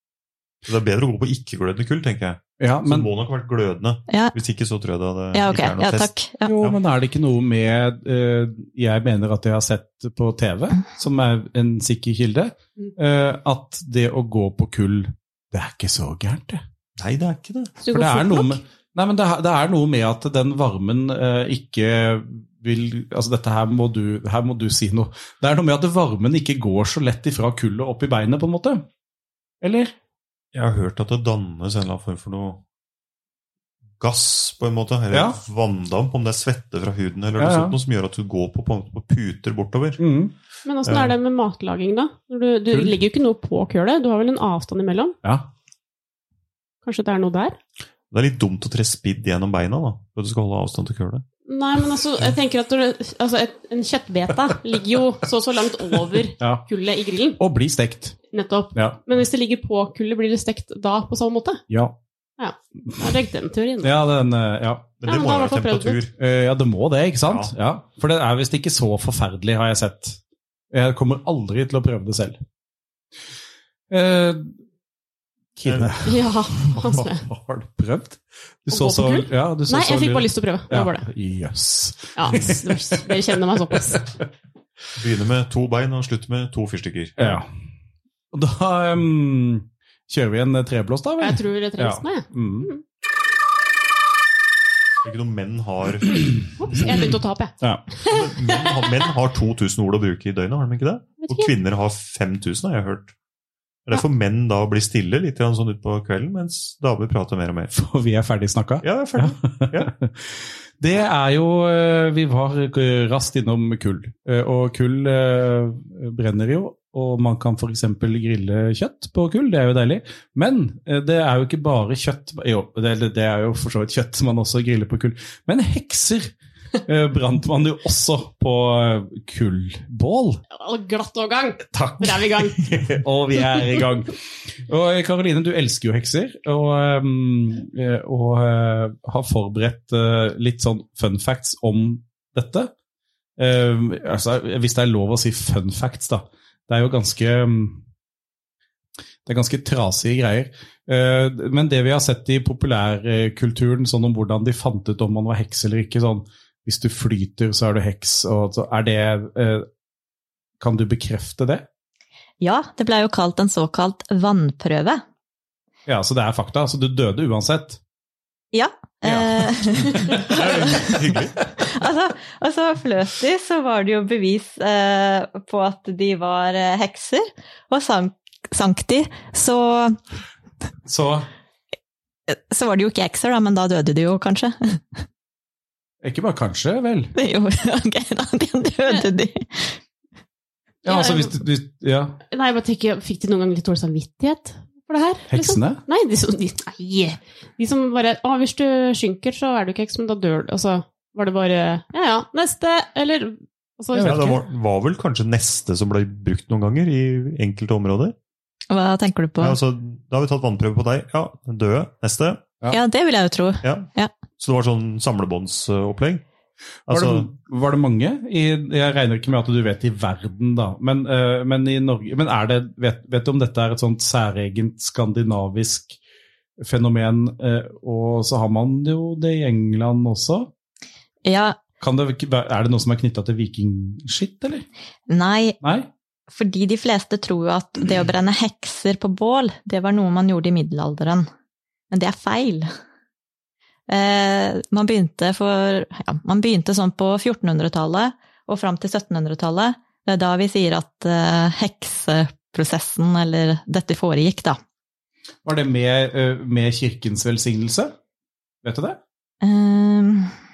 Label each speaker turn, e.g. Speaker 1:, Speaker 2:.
Speaker 1: Så det er bedre å gå på ikke-glødende kull, tenker jeg.
Speaker 2: ja
Speaker 1: Så det
Speaker 2: men,
Speaker 1: må nok ha vært glødende.
Speaker 3: Ja,
Speaker 1: Hvis ikke, så tror jeg det hadde
Speaker 3: ja ok.
Speaker 1: ikke er noe
Speaker 3: Ja,
Speaker 1: test.
Speaker 3: takk. Ja.
Speaker 2: Jo, men er det ikke noe med eh, Jeg mener at jeg har sett på TV, som er en sikker kilde, eh, at det å gå på kull, det er ikke så gærent, det.
Speaker 1: Nei, det er ikke det.
Speaker 4: Så du
Speaker 2: For
Speaker 4: går
Speaker 2: det er
Speaker 4: fort
Speaker 2: noe
Speaker 4: nok.
Speaker 2: med, nei, men det, er- det er noe med at den varmen eh, ikke vil Altså, dette her må, du, her må du si noe. Det er noe med at varmen ikke går så lett ifra kullet opp i beinet, på en måte. Eller?
Speaker 1: Jeg har hørt at det dannes en eller annen form for noe gass, på en måte. Eller
Speaker 2: Ja.
Speaker 1: vanndamp, om det er svette fra huden eller
Speaker 2: Ja,
Speaker 1: noe
Speaker 2: ja.
Speaker 1: sånt, noe som gjør at du går på, på, en måte på puter bortover.
Speaker 2: Mm.
Speaker 4: Men åssen er det med matlaging, da? Når Du, du
Speaker 2: Kull.
Speaker 4: legger jo ikke noe på kølet, du har vel en avstand imellom?
Speaker 2: Ja.
Speaker 4: Kanskje det er noe der?
Speaker 1: Det er litt dumt å tre spidd gjennom beina, da. For at du skal holde avstand til kølet.
Speaker 4: Nei, men altså, jeg tenker at når det, altså, et, en kjøttbeta ligger jo så og så langt over
Speaker 2: ja.
Speaker 4: kullet i grillen,
Speaker 2: Og bli stekt.
Speaker 4: nettopp.
Speaker 2: Ja.
Speaker 4: Men hvis det ligger på kullet, blir det stekt da på samme måte?
Speaker 2: Ja.
Speaker 4: Da er det den teorien.
Speaker 2: ja, den, eh, ja.
Speaker 1: Men
Speaker 4: Ja,
Speaker 1: det
Speaker 4: men da
Speaker 1: må jo
Speaker 4: har
Speaker 1: være
Speaker 4: man fått prøvd
Speaker 1: temperatur.
Speaker 2: Eh, Ja, det må det, ikke sant? Ja. For det er visst ikke så forferdelig, har jeg sett. Jeg kommer aldri til å prøve det selv. Eh, Kine,
Speaker 4: Ja, altså.
Speaker 2: har du prøvd? Du
Speaker 4: Eh,
Speaker 2: så
Speaker 4: Å gå på
Speaker 2: så
Speaker 4: kull?
Speaker 2: ja, du så
Speaker 4: Nei,
Speaker 2: så
Speaker 4: jeg fikk
Speaker 2: lur-
Speaker 4: bare lyst til å prøve. Det
Speaker 2: ja.
Speaker 4: var bare det.
Speaker 2: Jøss.
Speaker 4: Ja, s- dere kjenner meg såpass.
Speaker 1: Begynner med to bein og slutter med to fyrstikker.
Speaker 2: Ja. Og Da em, kjører vi en eh, treblås, da,
Speaker 4: Jeg
Speaker 2: vel?
Speaker 4: tror jeg
Speaker 2: Ja.
Speaker 4: trenger nesten jeg.
Speaker 2: Mm.
Speaker 1: Det er ikke noe menn har
Speaker 4: Ops, jeg begynte å ta opp, jeg.
Speaker 2: Ja.
Speaker 1: menn, har- menn har 2000 ord å bruke i døgnet, har de ikke det?
Speaker 4: Vet
Speaker 1: Og
Speaker 4: ikke.
Speaker 1: kvinner har 5000, har jeg hørt. Det er derfor menn da blir stille litt grann sånn utpå kvelden, mens damer prater mer og mer.
Speaker 2: For vi er ferdig snakka?
Speaker 1: Ja, jeg er ferdig.
Speaker 2: Det er jo eh, Vi var raskt innom kull. Eh, Og kull eh, brenner jo, og man kan f.eks. grille kjøtt på kull. Det er jo deilig. Men eh, det er jo ikke bare kjøtt Jo, det det er jo for så vidt kjøtt man også griller på kull. Men hekser eh, brant man jo også på eh, kullbål.
Speaker 4: Å, Glatt overgang!
Speaker 2: Takk.
Speaker 4: Der er vi i gang.
Speaker 2: og vi er i gang. Og eh, Karoline, du elsker jo hekser, og, ehm, eh, og eh, har forberedt eh, litt sånn fun facts om dette. Eh, Ehm, altså, hvis det er lov å si fun facts, da. Det er jo ganske ehm, mm, Det er ganske trasige greier. Eh, Men det vi har sett i populærkulturen, sånn om hvordan de fant ut om man var heks eller ikke, sånn hvis du flyter, så er du heks, og så er det eh, Kan du bekrefte det?
Speaker 3: Ja, det ble jo kalt en såkalt vannprøve.
Speaker 2: Ja, så det er fakta. Så du døde uansett.
Speaker 3: Ja.
Speaker 2: Ja.
Speaker 3: Eh,
Speaker 1: Det er jo hyggelig.
Speaker 3: altså, altså fløt de, så var det jo bevis eh, på at de var eh, hekser. Og sank, sank de, så,
Speaker 2: Så
Speaker 3: så var de jo ikke hekser, da, men da døde de jo kanskje.
Speaker 2: ikke bare kanskje, vel?
Speaker 3: jo, ok, da døde de.
Speaker 2: Ja,
Speaker 4: Ja,
Speaker 2: altså
Speaker 4: jeg-
Speaker 2: hvis du hvis, Ja,
Speaker 4: Nei, jeg bare tenker, Fikk de noen gang litt dårlig samvittighet for det her? liksom?
Speaker 2: heksene?
Speaker 4: Nei, de som, de, nei, de som bare Å, hvis du synker, så er du ikke heks, men da dør du. Og så var det bare Ja ja, neste! Eller altså,
Speaker 1: Ja, det var, var vel kanskje neste som ble brukt noen ganger i enkelte områder.
Speaker 3: Hva tenker du på?
Speaker 1: Ja, altså, da har vi tatt vannprøve på deg. Ja, den døde. Neste.
Speaker 2: ja.
Speaker 3: Ja, det vil jeg jo tro.
Speaker 1: Ja.
Speaker 3: Ja.
Speaker 1: Så det var sånn samlebåndsopplegg.
Speaker 2: Var,
Speaker 1: Altså,
Speaker 2: det, var det mange? I, jeg regner ikke med at du vet i verden, da. Men, eh, men i Norge men er det, vet, vet du om dette er et sånt særegent skandinavisk fenomen? eh, og så har man jo det i England også.
Speaker 3: Ja,
Speaker 2: Kan det, ikke være- er det noe som er knytta til vikingskitt, eller?
Speaker 3: nei,
Speaker 2: Nei?
Speaker 3: fordi de fleste tror jo at det å brenne hekser på bål, det var noe man gjorde i middelalderen. Men det er feil. Eh, man begynte for ja, Man begynte sånn på 1400-tallet og fram til 1700-tallet. Det er da vi sier at eh, hekseprosessen, eller dette foregikk, da.
Speaker 2: Var det med, eh, med kirkens velsignelse? Vet du det?
Speaker 3: Eh,